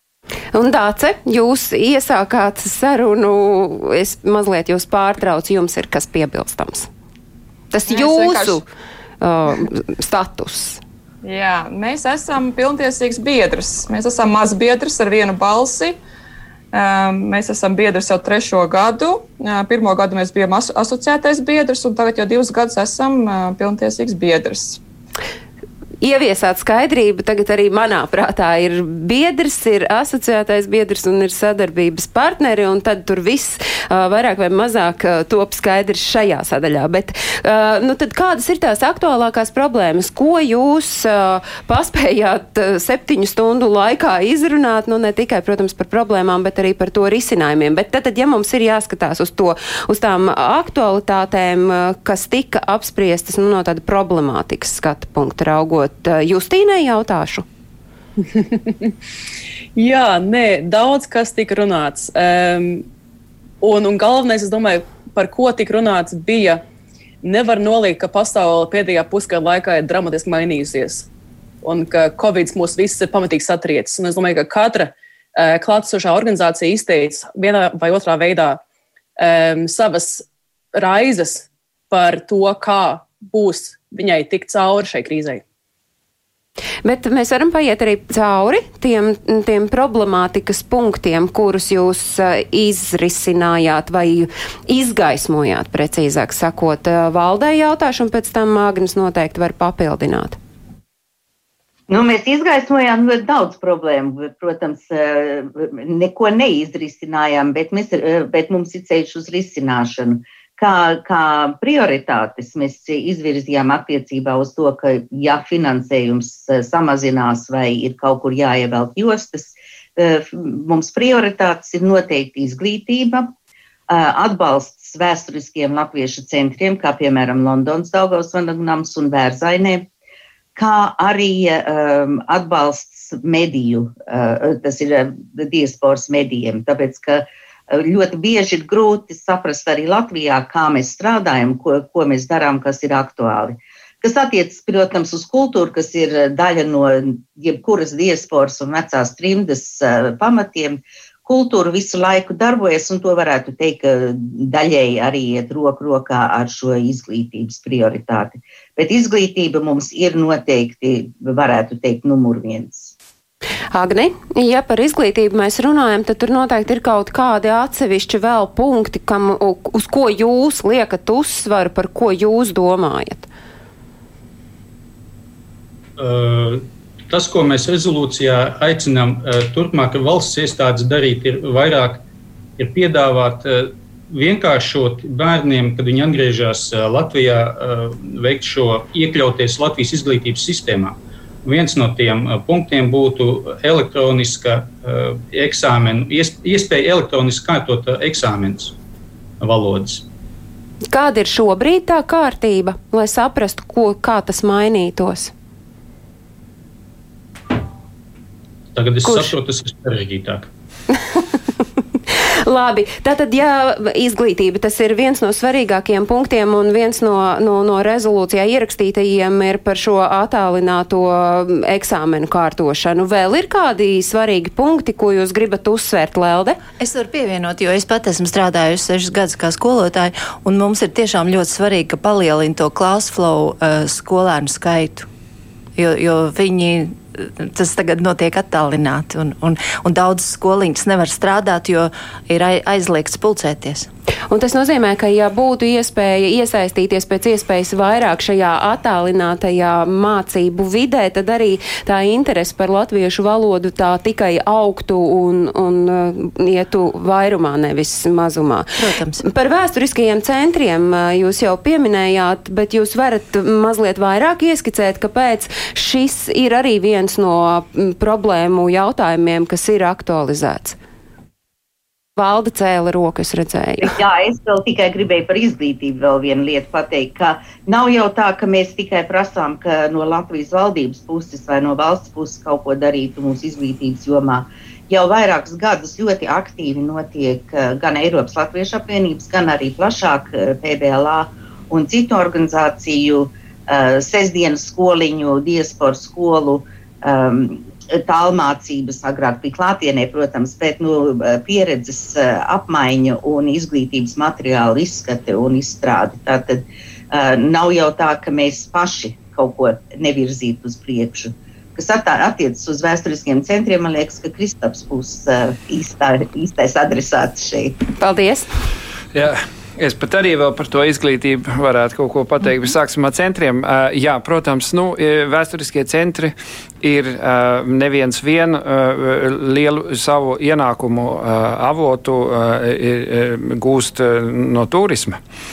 Un Dāce, jūs iesākāt sarunu, es mazliet jūs pārtraucu, jums ir kas piebilstams. Tas Mēs jūsu. Vienkārši uh, status? Jā, mēs esam pilntiesīgs biedrs. Mēs esam mazs biedrs ar vienu balsi. Um, mēs esam biedrs jau trešo gadu. Uh, pirmo gadu mēs bijām aso asociētais biedrs, un tagad jau divus gadus esam uh, pilntiesīgs biedrs ieviesāt skaidrību. Tagad arī manā prātā ir biedrs, ir asociētais biedrs un ir sadarbības partneri, un tad tur viss uh, vairāk vai mazāk uh, top skaidrs šajā sadaļā. Bet, uh, nu tad kādas ir tās aktuālākās problēmas? Ko jūs uh, paspējāt uh, septiņu stundu laikā izrunāt? Nu, ne tikai, protams, par problēmām, bet arī par to risinājumiem. Bet tad, tad ja mums ir jāskatās uz to, uz tām aktualitātēm, uh, kas tika apspriestas nu, no tāda problemātikas skata punkta raugot, uh, Justīnai jautāšu? Jā, nē, daudz kas tika runāts. Um, un, un galvenais, es domāju, par ko tika runāts, bija nevar noliekt, ka pasaule pēdējā pusgada laikā ir dramatiski mainījusies. Un ka Covid mūs visus ir pamatīgi satriecis. Un es domāju, ka katra uh, klātesošā organizācija izteica vienā vai otrā veidā um, savas raizes par to, kā būs viņai tikt cauri šai krīzei. Bet mēs varam paiet arī cauri tiem, tiem problemātikas punktiem, kurus jūs uh, izrisinājāt vai izgaismojāt, precīzāk sakot, uh, valdē jautāšu, un pēc tam Māgnis noteikti var papildināt. Nu, mēs izgaismojām ļoti daudz problēmu. Protams, neko neizrisinājām, bet, mēs, bet mums ir ceļš uz risināšanu. Uh, kā, kā prioritātes mēs izvirzījām attiecībā uz to, ka, ja finansējums eh, samazinās vai ir kaut kur jāievelk jostas, eh, mums prioritātes ir noteikti izglītība, eh, atbalsts vēsturiskiem latviešu centriem, kā piemēram Londonas Daugavas vanagnams un Vērzainē, kā arī um, atbalsts mediju, uh, tas ir diasporas medijiem, tāpēc, ka uh, ļoti bieži ir grūti saprast arī Latvijā, kā mēs strādājam, ko, ko mēs darām, kas ir aktuāli. Kas attiecas, protams, uz kultūru, kas ir daļa no jebkuras diasporas un vecās trimdas uh, pamatiem. Kultūra visu laiku darbojas, un to varētu teikt, ka daļēji arī iet roku rokā ar šo izglītības prioritāti. Bet izglītība mums ir noteikti, varētu teikt, numur viens. Agni, ja par izglītību mēs runājam, tad tur noteikti ir kaut kādi atsevišķi vēl punkti, kam, uz ko jūs liekat uzsvaru, par ko jūs domājat. Uh, tas, ko mēs rezolūcijā aicinām uh, turpmāk valsts iestādes darīt, ir vairāk ir piedāvāt uh, vienkāršot bērniem, kad viņi atgriežas Latvijā, veikt šo iekļauties Latvijas izglītības sistēmā. Uh, Viens no tiem uh, punktiem būtu elektroniska uh, eksāmena, iespēja elektroniski kārtot uh, eksāmenus valodas. Kāda ir šobrīd tā kārtība, lai saprastu, ko, kā tas mainītos? Tagad es Kurš? saprotu, tas ir sarežģītāk. Labi, tātad, ja izglītība tas ir viens no svarīgākajiem punktiem un viens no, no, no rezolūcijā ierakstītajiem ir par šo attālināto eksāmenu kārtošanu, vēl ir kādi svarīgi punkti, ko jūs gribat uzsvērt, Lelde? Es varu pievienot, jo es pat esmu strādājusi sešas gadus kā skolotāja, un mums ir tiešām ļoti svarīgi, ka palielina to class flow uh, skolēnu skaitu. Jo, jo viņi tas tagad notiek attālināti, un, un, un daudzas skoliņas nevar strādāt, jo ir aizliegts pulcēties. Un tas nozīmē, ka, ja būtu iespēja iesaistīties pēc iespējas vairāk šajā attālinātajā mācību vidē, tad arī tā interese par latviešu valodu tā tikai augtu un, un uh, ietu vairumā, nevis mazumā. Protams. Par vēsturiskajiem centriem uh, jūs jau pieminējāt, bet jūs varat mazliet vairāk ieskicēt, kāpēc šis ir arī viens no mm, problēmu jautājumiem, kas ir aktualizēts. Valda cēla rokas redzēja. Jā, es vēl tikai gribēju par izglītību vēl vienu lietu pateikt, ka nav jau tā, ka mēs tikai prasām, ka no Latvijas valdības puses vai no valsts puses kaut ko darītu mūsu izglītības jomā. Jau vairākus gadus ļoti aktīvi notiek eh, gan Eiropas Latviešu apvienības, gan arī plašāk eh, PBLA un citu organizāciju uh, sestdienas skoliņu, diasporu skolu um, tālmācības, agrāk bija klātienē, protams, bet nu, pieredzes eh, apmaiņa un izglītības materiālu izskate un izstrāde. Tātad uh, nav jau tā, ka mēs paši kaut ko nevirzītu uz priekšu. Kas attiecas uz vēsturiskiem centriem, man liekas, ka Kristaps būs īstā, īstais adresāts šeit. Paldies! Jā. Es pat arī vēl par to izglītību varētu kaut ko pateikt. Mm -hmm. Sāksim ar centriem. Uh, jā, protams, nu, vēsturiskie centri ir uh, neviens vien uh, lielu savu ienākumu uh, avotu uh, ir, gūst uh, no turisma.